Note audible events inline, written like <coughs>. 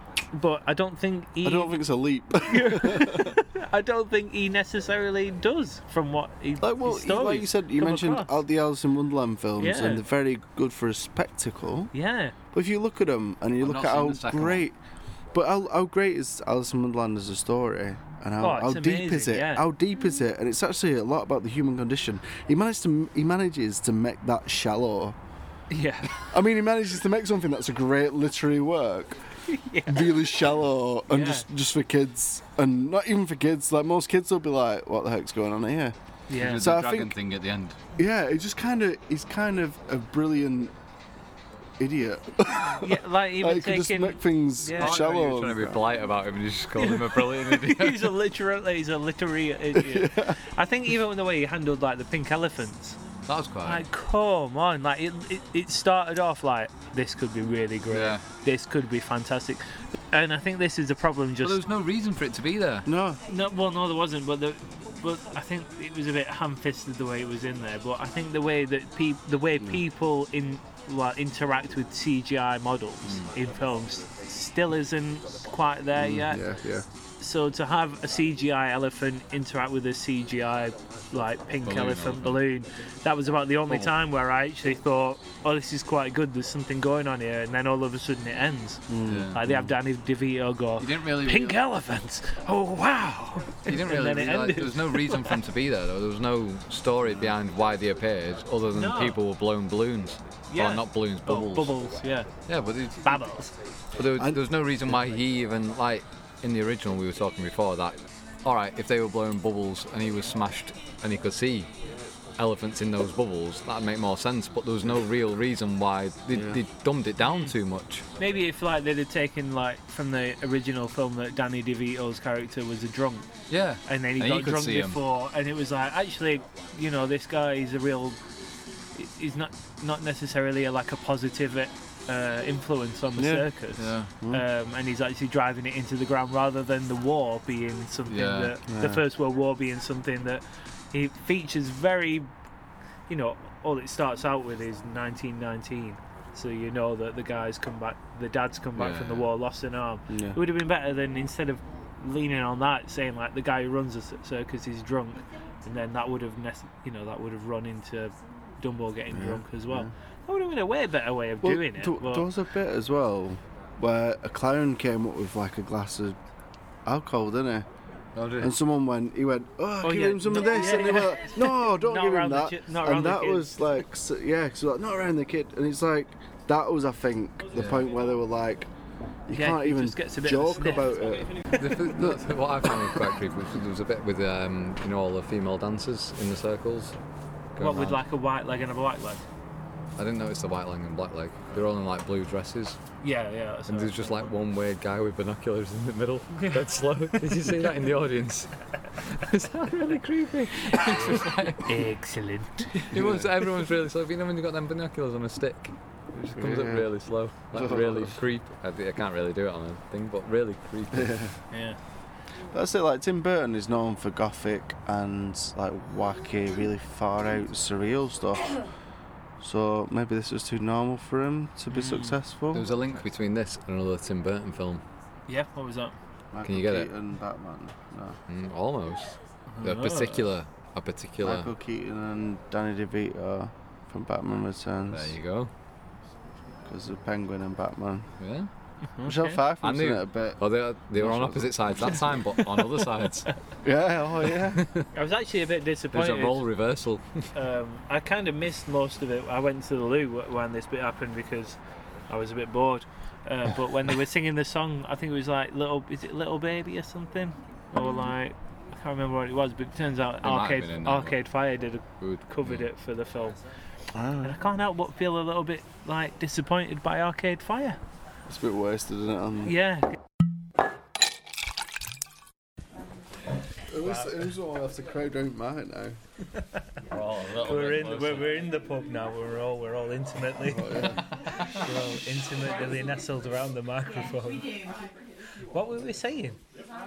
but I don't think he I don't think it's a leap. I don't think he necessarily does from what he Like well, his you- like you stories said, you come mentioned across. all the Alice in Wonderland films, Yeah. and they're very good for a spectacle. Yeah, But if you look at them and you I've look not at seen how the second one. great, but how, how great is Alice in Wonderland as a story, and how, Oh, it's how deep is amazing, it? yeah. How deep is it? And it's actually a lot about the human condition. He managed to he manages to make that shallow. yeah. I mean, he manages to make something that's a great literary <laughs> work. Really shallow and Yeah. just just for kids, and not even for kids. Like most kids will be like, "What the heck's going on here?" Yeah, There's So the I dragon think- thing at the end. Yeah, it just kind of he's kind of a brilliant idiot. yeah like even Like, he can just taking. make things yeah. Oh, I know You're shallow. trying to be polite about him and you just called him a <laughs> brilliant idiot. <laughs> he's a literal, he's a literary <laughs> idiot. I think even the way he handled like the pink elephants, That was quite. like come on, like it, it, it started off like this could be really great, Yeah. this could be fantastic, and I think this is the problem. But Just there was no reason for it to be there. no, No, well, no, there wasn't. But the, but I think it was a bit ham-fisted the way it was in there. But I think the way that peop the way people in well interact with CGI models in films still isn't quite there yet. yeah, yeah. So to have a CGI elephant interact with a CGI like pink Balloon elephant, elephant. Oh. balloon, that was about the only Bubble. time where I actually thought, oh, this is quite good. There's something going on here, and then all of a sudden it ends. Yeah. Like they have Danny DeVito go, Mm. You didn't really pink real- elephants. Oh wow! You didn't <laughs> And really then it realise ended. there was no reason for him to be there though. There was no story behind why they appeared other than No. people were blowing balloons. <laughs> Yeah. Or not balloons, Oh, bubbles. bubbles, yeah, Yeah, but, it, but bubbles. there, was, there was no reason why he even like in the original we were talking before that. All right, if they were blowing bubbles and he was smashed and he could see elephants in those bubbles, that'd make more sense. But there was no real reason why they, they dumbed it down too much. Maybe if like they'd have taken like from the original film that Danny DeVito's character was a drunk, Yeah, and then he And you got could drunk see 'em. before, and it was like actually, you know, this guy is a real. He's not not necessarily a, like a positive uh, influence on the Yeah. circus, Yeah. Hmm. um, and he's actually driving it into the ground rather than the war being something Yeah. that the First World War being something that it features very, you know, all it starts out with is 1919. So you know that the guys come back, the dad's come back Yeah. from the war, lost an arm. Yeah. It would have been better than instead of leaning on that, saying like the guy who runs the cir- circus is drunk, and then that would have, nece- you know, that would have run into Dumbo getting drunk as well. That would have been a way better way of Well, doing it. th- but- There was a bit as well where a clown came up with like a glass of alcohol, didn't he? Oh, did And someone went, he went, oh, Oh, give yeah. him some of Yeah, this, yeah, and they yeah. were like, no, <laughs> don't Not give him around the that. chi- not and around the that kid. was like, s yeah, so like, not around the kid, and it's like that was, I think, the point where they were like, you Yeah, can't he even just gets a bit of a joke sniff. about it. The f- the- what I found was quite creepy was there was a bit with um, you know all the female dancers in the circles. going what with round. like a white leg and a black leg? I didn't notice the white leg and black leg. They're all in like blue dresses, Yeah, yeah. That's and right. there's just <laughs> like one weird guy with binoculars in the middle. That's slow. Did you see that in <laughs> the audience? Is that really creepy? It's just like- <laughs> Excellent. it was. Everyone's really slow. You know when you got them binoculars on a stick, it just comes Yeah. up really slow, like really creep. I, I can't really do it on a thing, but really creepy. Yeah. That's it. Like Tim Burton is known for gothic and like wacky, really far out, surreal <coughs> stuff. So maybe this was too normal for him to be successful. There was a link between this and another Tim Burton film. Yeah, what was that? Michael can you get it? Keaton, Batman. No. Mm, almost. A Ah. Oh, particular, a particular. Michael Keaton and Danny DeVito from Batman Returns. There you go. Because as the Penguin and Batman. Yeah. Michelle Pfeiffer I was in knew- it a bit. Oh, they, they were on opposite sides that time, but on <laughs> other sides. Yeah, oh <laughs> yeah. I was actually a bit There's a disappointed. role reversal. Um, I kind of missed most of it. I went to the loo wh- when this bit happened because I was a bit bored. Uh, but when they were singing the song, I think it was like little is it little baby or something, or like I can't remember what it was. But it turns out might have arcade been in that, Mm. Arcade Fire did a, Good. covered yeah. it for the film. And I can't help but feel a little bit like disappointed by Arcade Fire. It's a bit wasted, isn't it? <laughs> On Yeah, Who's, who's the one after Crow Don't Mind now? we're in we're, we're in the pub now. We're all we're all intimately Oh, we're all intimately nestled around the microphone. What were we saying?